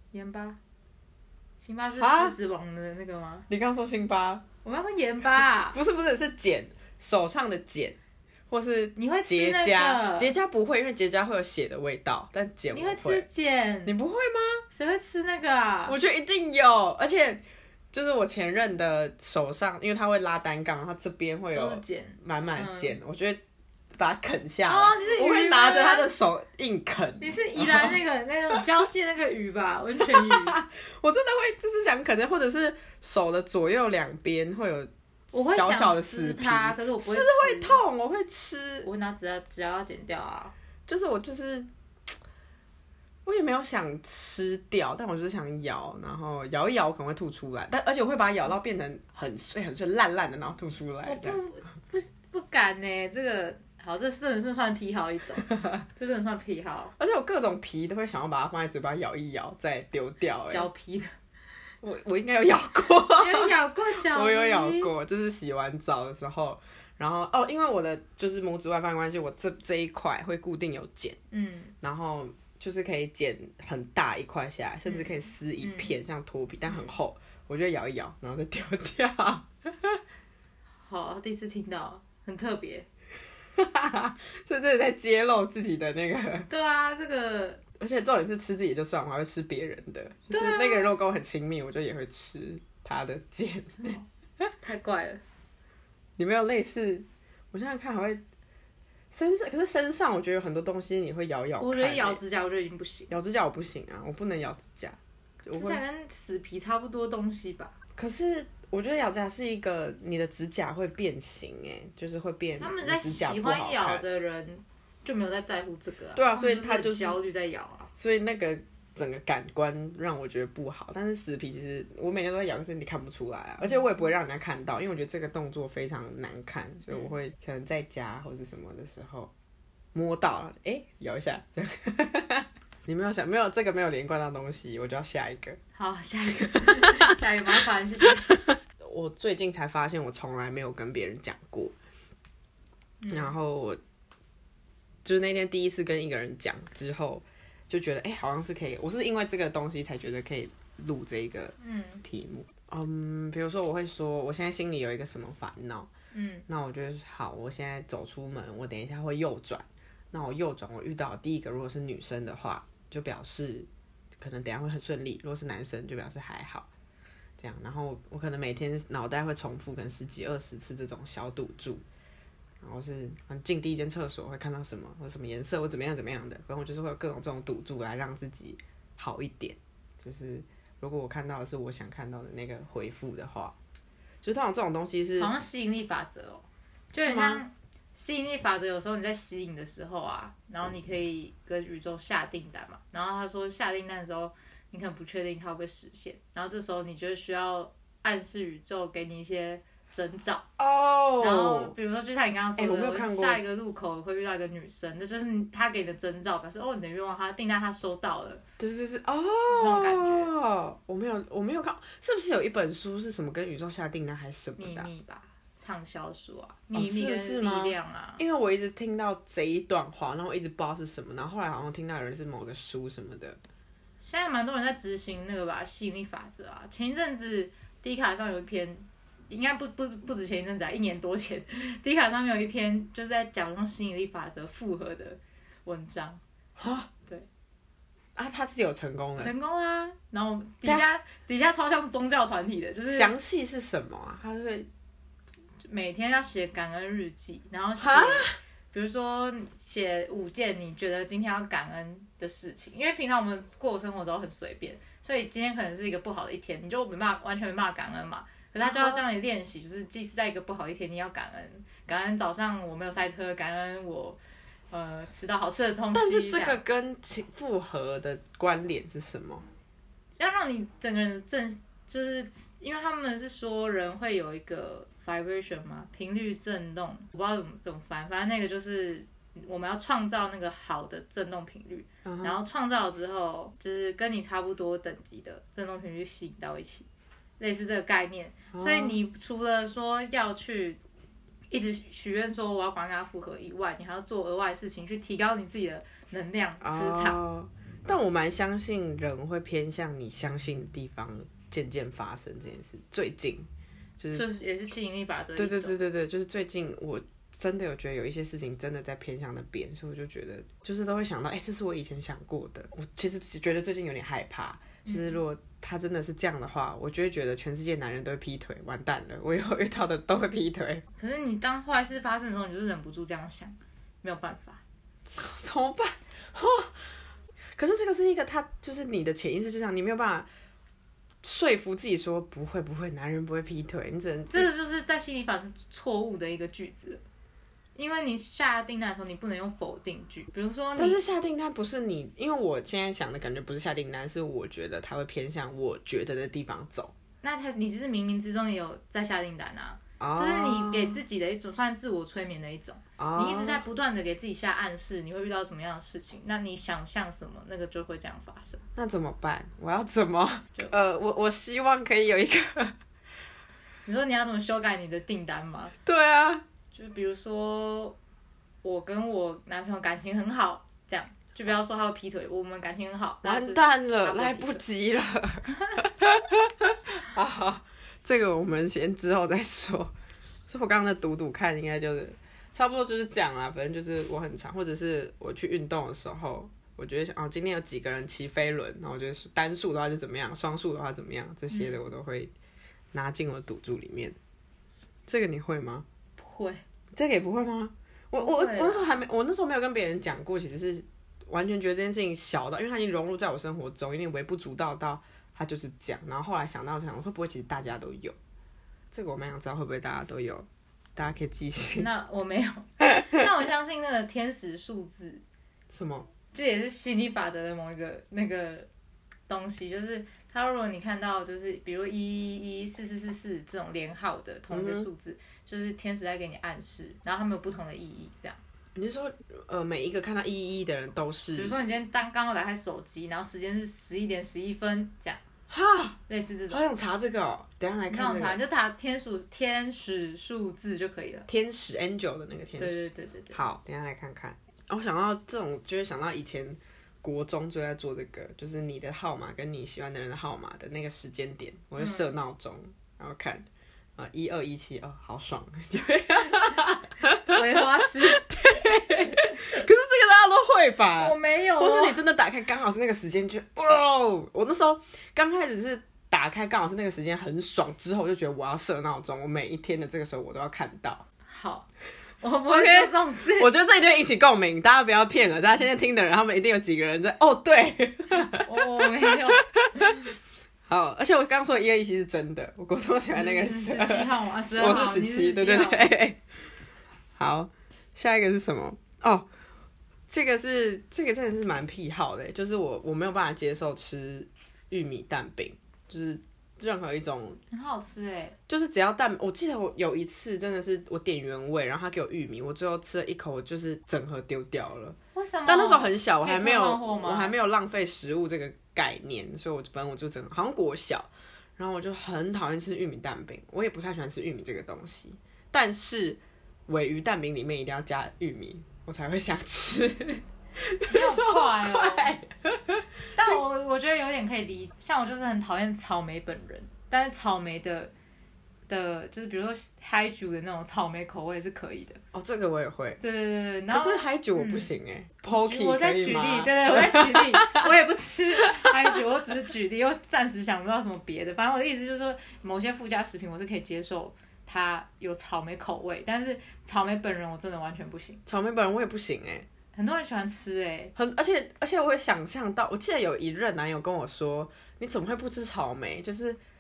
盐巴。辛巴是啊狮子王的那个吗？你刚说辛巴？我们要说盐巴，不是不是是碱，手上的碱，或是你会吃结那痂。个？结痂不会，因为结痂会有血的味道，但碱你我会吃碱？你不会吗？谁会吃那个啊？我觉得一定有，而且就是我前任的手上，因为他会拉单杠，然后这边会都有是碱。满满茧，我觉得把它啃下来，嗯哦你是我会鱼拿吗着他的手硬啃，你是宜兰那 个那个礁溪那个鱼吧？温泉鱼，我真的会就是想啃的，或者是手的左右两边会有我会小小的想死撕皮，它，可是我不会撕吃。会痛，我会吃，我会拿指甲指甲要剪掉啊。就是我就是。我也没有想吃掉，但我就是想咬，然后咬一咬，我可能会吐出来，但而且我会把它咬到变成很碎、很碎、烂烂的，然后吐出来我这样。不不不敢呢、这个好，这真的是算癖 好一种，这真的算癖好，而且我各种皮都会想要把它放在嘴巴咬一咬，再丢掉、欸。脚 皮，我我应该有咬过，你有咬过脚皮？我有咬。过，就是洗完澡的时候，然后哦，因为我的就是拇指外翻的关系，我这这一块会固定有茧，嗯，然后就是可以剪很大一块下来，甚至可以撕嗯一片，像脱皮，但很厚。我就会咬一咬，然后再丢掉。 好，第一次听到，很特别。 这这在揭露自己的那个，对啊，这个而且重点是吃自己就算，我还会吃别人的。就是对啊那个人如果跟我很亲密，我就也会吃他的茧。太怪了。你没有类似？我想想看，还会身上，可是身上我觉得有很多东西你会咬咬看欸、我觉得咬指甲我就已经不行，咬指甲我不行啊，我不能咬指甲。我指会，甲跟死皮差不多东西吧。可是我觉得咬指甲是一个你的指甲会变形哎、就是会变。他们在指喜甲不好欢咬看，的人就没有在在乎这个、啊。对啊们所以他是就很是焦虑在咬 啊。所以那个整个感官让我觉得不好。但是死皮其实我每天都在咬，可是你看不出来啊，而且我也不会让人家看到，因为我觉得这个动作非常难看，所以嗯我会可能在家或是什么的时候摸到，哎、咬一下这样。 你没有想没有这个没有连贯到东西，我就要下一个。好，下一个，下一个，麻 烦，谢谢。我最近才发现，我从来没有跟别人讲过。然后我就是那天第一次跟一个人讲之后，就觉得哎、诶好像是可以。我是因为这个东西才觉得可以录这个嗯题目。嗯，比如说我会说，我现在心里有一个什么烦恼，嗯那我就会说好，我现在走出门，我等一下会右转。那我右转，我遇到的第一个如果是女生的话，就表示可能等一下会很顺利；如果是男生，就表示还好。这样，然后我我可能每天脑袋会重复可能十几二十次这种小赌注，然后是嗯进第一间厕所会看到什么，或什么颜色，或怎么样怎么样的，反正我就是会有各种这种赌注来让自己好一点，就是如果我看到的是我想看到的那个回复的话，就通常这种东西是好像吸引力法则哦，就很是吗像吸引力法则。有时候你在吸引的时候啊，然后你可以跟宇宙下订单嘛。然后他说下订单的时候，你可能不确定它会不会实现，然后这时候你就需要暗示宇宙给你一些征兆。哦然后比如说，就像你刚刚说哎的，我没有看过下一个路口会遇到一个女生，这就是他给你的征兆，表示哦你的愿望，他订单他收到了。对对对对，哦，那种感觉。我没有，我没有看，是不是有一本书是什么跟宇宙下订单还是什么秘的啊、密吧，畅销书啊，秘密哦是跟是吗力量啊，因为我一直听到这一段话，然后我一直不知道是什么，然后后来好像听到有人是某个书什么的，现在蛮多人在执行那个吧吸引力法则啊。前一阵子 D 卡上有一篇，应该不不不止前一阵子啊，一年多前 D 卡上面有一篇就是在讲用吸引力法则复合的文章，啊，他自己有成功了。成功啊。然后底对啊下底下超像宗教团体的，就是详细是什么啊？他会每天要写感恩日记，然后写哈，比如说写五件你觉得今天要感恩的事情，因为平常我们过生活都很随便，所以今天可能是一个不好的一天，你就没办法完全没办法感恩嘛。可是他就要让你练习，就是即使在一个不好的一天，你要感恩，感恩早上我没有塞车，感恩我呃吃到好吃的东西。但是这样个跟情复合的关联是什么？要让你整个人正，就是因为他们是说人会有一个 vibration 嘛，频率震动，我不知道怎么怎么翻，反正那个就是我们要创造那个好的震动频率，嗯然后创造了之后，就是跟你差不多等级的震动频率吸引到一起，类似这个概念。哦所以你除了说要去一直许愿说我要赶快跟他复合以外，你还要做额外的事情去提高你自己的能量磁场。哦但我蛮相信人会偏向你相信的地方渐渐发生这件事。最近就是就是也是吸引力法则的一对种，对对对对，就是最近我真的有觉得有一些事情真的在偏向那边，所以我就觉得就是都会想到，哎、这是我以前想过的。我其实觉得最近有点害怕，嗯就是如果他真的是这样的话，我就会觉得全世界男人都会劈腿，完蛋了，我以后遇到的都会劈腿， 可是你当坏事发生的时候，你就是忍不住这样想，没有办法。怎么办？可是这个是一个他就是你的潜意识，就像你没有办法。说服自己说不会不会，男人不会劈腿，你只能这个就是在心理法是错误的一个句子，因为你下定单的时候，你不能用否定句，比如说但你是下订单不是你，因为我现在想的感觉不是下订单，是我觉得他会偏向我觉得的地方走。那他你就是冥冥之中也有在下订单啊，哦这是你给自己的一种算自我催眠的一种，哦你一直在不断的给自己下暗示，你会遇到怎么样的事情，那你想象什么，那个就会这样发生。那怎么办？我要怎么就？呃，我我希望可以有一个你说你要怎么修改你的订单吗？对啊，就是比如说，我跟我男朋友感情很好，这样就不要说他会劈腿，我们感情很好，然后完就蛋了，他不会来劈不腿及 了。好好，这个我们先之后再说。所以我刚刚的赌赌看，应该就是差不多就是这样啦。反正就是我很长，或者是我去运动的时候，我觉得想哦，今天有几个人骑飞轮，然后我觉得是单数的话就怎么样，双数的话怎么样，这些的我都会拿进我的赌注里面。这个你会吗？不会。这个也不会吗？我我我不会啊那时候还没，我那时候没有跟别人讲过，其实是完全觉得这件事情小到，因为它已经融入在我生活中，有点微不足道到它就是这样。然后后来想到想，会不会其实大家都有？这个我蛮想知道会不会大家都有，大家可以记 性那我没有，那我相信那个天使数字，什么？这也是吸引力法则的某一个那个东西，就是它如果你看到就是比如一一一四四四四这种连号的同一个数字，就是天使在给你暗示，然后他们有不同的意义，这样。你是说呃每一个看到一一的人都比如是说你今天当刚好打开手机，然后时间是十一点十一分，这样，哈？类似这种。好想查这个、哦，等一下来你看看、我那查，个你就打天数天使数字就可以了。天使 angel 的那个对天使。对对对对。好，等一下来看看。哦我想到这种，就会想到以前国中就在做这个，就是你的号码跟你喜欢的人的号码的那个时间点，我会设闹钟，然后看啊一二一七哦，好爽！ 可葵花 是池，这个大家都会吧我？没有、哦。或是你真的打开刚好是那个时间，就哇哦！我那时候刚开始是打开刚好是那个时间很爽，之后我就觉得我要设闹钟，我每一天的这个时候我都要看到。好，我不会做这种事。我觉得这一对一起共鸣，大家不要骗了，大家 现在听的人他们一定有几个人在哦对。我我没有，好，而且我刚刚说一二一其实真的，我国中喜欢那个人十12七号嘛，嗯十二我号，是十你七， 17对对号，对。 好，下一个是什么？哦，这个是这个真的是蛮癖好的，就是我我没有办法接受吃玉米蛋饼，就是任何一种，很好吃哎，就是只要蛋，我记得我有一次真的是我点原味，然后他给我玉米，我最后吃了一口，我就是整盒丢掉了。为什么？但那时候很小，我还没有，哦可以退换货吗我还没有浪费食物这个概念，所以我就反正我就整好像国小，然后我就很讨厌吃玉米蛋饼，我也不太喜欢吃玉米这个东西，但是尾鱼蛋饼里面一定要加玉米，我才会想吃。 没有怪好哦。怪但我我觉得有点可以理，像我就是很讨厌草莓本人，但是草莓的的，就是比如说嗨煮的那种草莓口味是可以的。 哦，这个我也会，对对对对，然可后嗯是。海酒我不行哎、p o k y 我在举例，对对，我在举例，我也不吃嗨煮，我只是举例，我暂时想不到什么别的。反正我的意思就是说，某些附加食品我是可以接受，它有草莓口味，但是草莓本人我真的完全不行。草莓本人我也不行哎、很多人喜欢吃哎、很，而且而且我也想象到，我记得有一任男友跟我说，你怎么会不吃草莓？就是